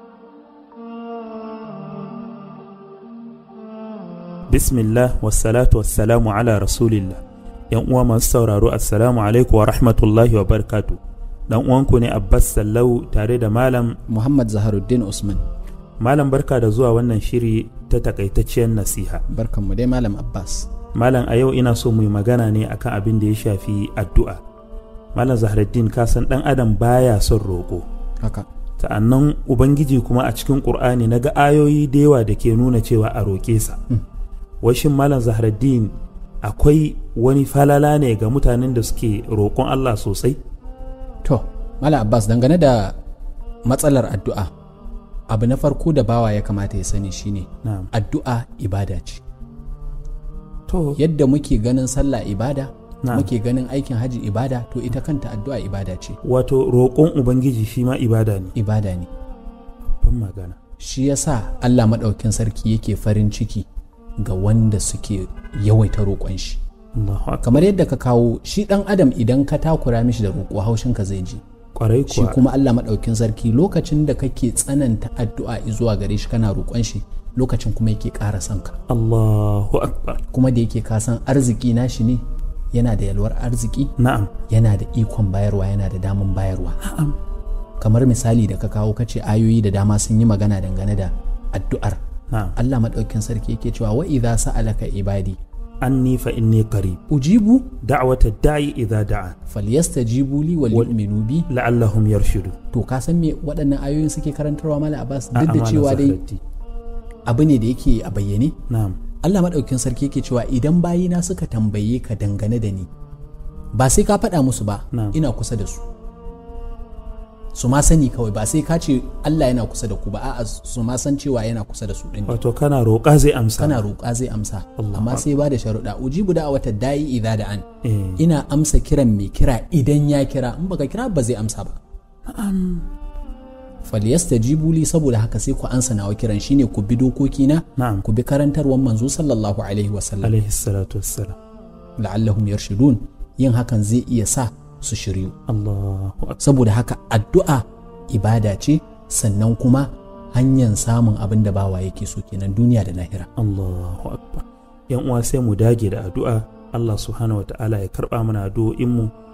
Bismillah wassalatu wassalamu ala rasulillah ‘yan uwa masu sauraro assalamu alaikum wa rahmatullahi wa barkatu dan uwanku ne Abbas Sallau tare da Malam Muhammad Zaharuddin Usman. Malam barka da zuwa wannan shiri ta takaitacciyar nasiha. Barkanmu dai Malam Abbas. Malam a yau ina so mu yi magana ne akan abin da ya shafi addu'a. Malam Zahraddin ka san dan adam baya son roƙo. Haka. Ta'annan Ubangiji kuma a cikin Ƙur'ani na ga ayoyi da yawa da ke nuna cewa a roƙe sa. Mm. Washin Malam Zahraddin akwai wani falala ne ga mutanen da suke roƙon Allah sosai? To, Malam Abbas dangane da matsalar addu'a abu na farko da bawa ya kamata ya sani shine Na'am. addu'a ibada ce. To, Yadda muke ganin sallah ibada, Na'am. muke ganin aikin haji ibada, to ita kanta addu'a ibada ce. wato roƙon Ubangiji shi ma ibada ne. Ibada ne. Ban magana. Shi yasa Allah maɗaukin sarki yake farin ciki ga wanda suke yawaita roƙon shi. Allahu akbar. Kamar yadda ka kawo shi ɗan adam idan ka takura mishi da roƙo haushinka zai ji. Ƙwarai shi kuwa. kuma Allah maɗaukin sarki lokacin da kake tsananta addu'a zuwa gare shi kana roƙon shi lokacin kuma yake ƙara son ka Allahu akbar. kuma da yake ka san arziki nashi ne yana da yalwar arziki Na'am. yana da ikon bayarwa yana da daman bayarwa kamar misali da ka kawo kace ayoyi da dama sun yi magana dangane da addu'ar Na'am. Allah maɗaukin sarki yake cewa wa idza sa'alaka ibadi anni fa inni qarib ujibu da'wata da'i idza da'a falyastajibu li wal yu'minu bi la'allahum yarshudu to ka san me waɗannan ayoyin suke karantarwa mala Abbas A'a, duk da Malam cewa dai Zahraddin. abu ne da yake a bayyane na'am Allah maɗaukin sarki yake cewa idan bayina suka tambaye ka dangane da ni ba sai ka faɗa musu ba Na'am. ina kusa da su su ma sani kawai ba sai ka ce Allah yana kusa da ku ba a'a su ma san cewa yana kusa da su din ne. wato kana roƙa zai amsa kana roƙa zai amsa Allahu amma sai ba da sharuɗa ujibu da wata da'i idza da an Eh, ina amsa kiran mai kira idan ya kira in baka kira ba zai amsa ba falyastajibu li saboda haka sai ku ansa nawa kiran shine ku bi dokokina na'am ku bi karantarwar manzo sallallahu alaihi wasallam alaihi salatu wassalam la'allahum yarshudun yin hakan zai iya sa su shiryu Allahu akbar saboda haka addu'a ibada ce sannan kuma hanyar samun abin da bawa yake so kenan duniya da lahira Allahu akbar yan uwa sai mu dage da addu'a Allah subhanahu wata'ala ya karba mana addu'o'in mu